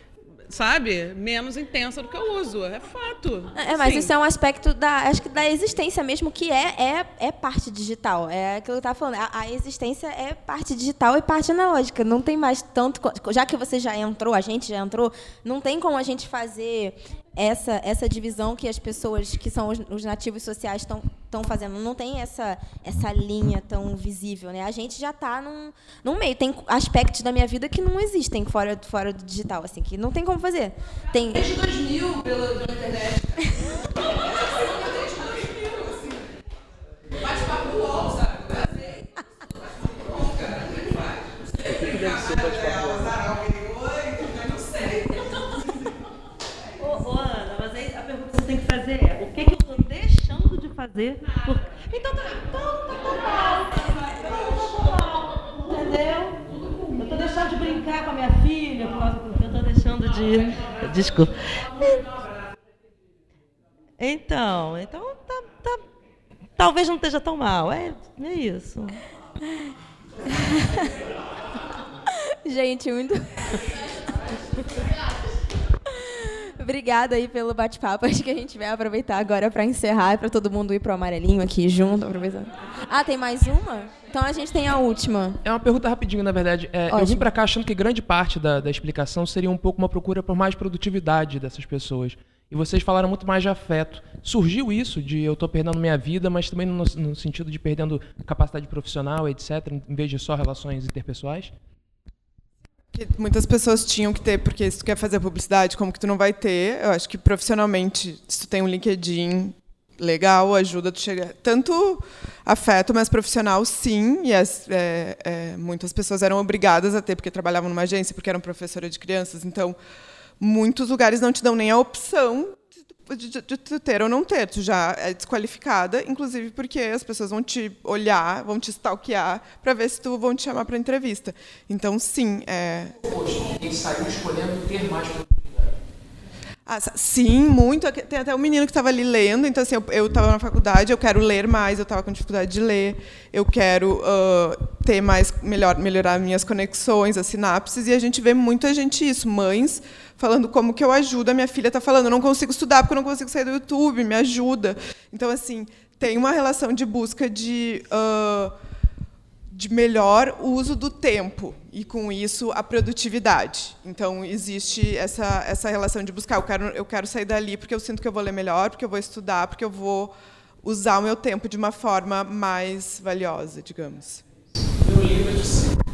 sabe, menos intensa do que eu uso. É fato. É, mas Sim. isso é um aspecto da, acho que da existência mesmo, que é, é, é parte digital. É aquilo que eu estava falando. A, a, existência é parte digital e parte analógica. Não tem mais tanto. Já que você já entrou, a gente já entrou, não tem como a gente fazer essa essa divisão que as pessoas que são os, os nativos sociais estão estão fazendo. Não tem essa essa linha tão visível, né? A gente já está num, num meio. Tem aspectos da minha vida que não existem fora fora do digital, assim, que não tem como fazer. Tem Desde 2000 pela, pela internet. Bate-papo UOL, sabe? Ô, ô, Ana, mas aí a pergunta fazer é: o que, que eu estou deixando de fazer? Por... Então tá, então tá bom. Entendeu? Eu estou deixando de brincar com a minha filha eu estou deixando de. Desculpa. Então, então tá, tá- talvez não esteja tão mal. É, é isso. Gente, muito. Obrigada aí pelo bate-papo. Acho que a gente vai aproveitar agora para encerrar e para todo mundo ir pro amarelinho aqui junto. Aproveitando. Ah, tem mais uma? Então a gente tem a última. É uma pergunta rapidinho, na verdade. É, eu vim para cá achando que grande parte da, da explicação seria um pouco uma procura por mais produtividade dessas pessoas. E vocês falaram muito mais de afeto. Surgiu isso de eu estou perdendo minha vida, mas também no, no sentido de perdendo capacidade profissional, etc., em vez de só relações interpessoais? Que muitas pessoas tinham que ter, porque se tu quer fazer publicidade, como que tu não vai ter? Eu acho que profissionalmente, se tu tem um LinkedIn legal, ajuda tu chegar. Tanto afeto, mas profissional, sim. E as, é, é, muitas pessoas eram obrigadas a ter, porque trabalhavam numa agência, porque eram professora de crianças. Então, muitos lugares não te dão nem a opção de, de, de ter ou não ter. Tu já é desqualificada, inclusive porque as pessoas vão te olhar, vão te stalkear para ver se tu vão te chamar para entrevista. Então, sim, é, Quem saiu escolhendo ter mais ah, sim, muito. Tem até um menino que estava ali lendo, então assim, eu estava na faculdade, eu quero ler mais, eu estava com dificuldade de ler, eu quero ah, ter mais, melhor, melhorar minhas conexões, as sinapses, e a gente vê muita gente isso, mães falando como que eu ajudo, a minha filha está falando, eu não consigo estudar porque eu não consigo sair do YouTube, me ajuda. Então, assim, tem uma relação de busca de... ah, de melhor uso do tempo e com isso a produtividade. Então existe essa essa relação de buscar, eu quero eu quero sair dali porque eu sinto que eu vou ler melhor, porque eu vou estudar, porque eu vou usar o meu tempo de uma forma mais valiosa, digamos.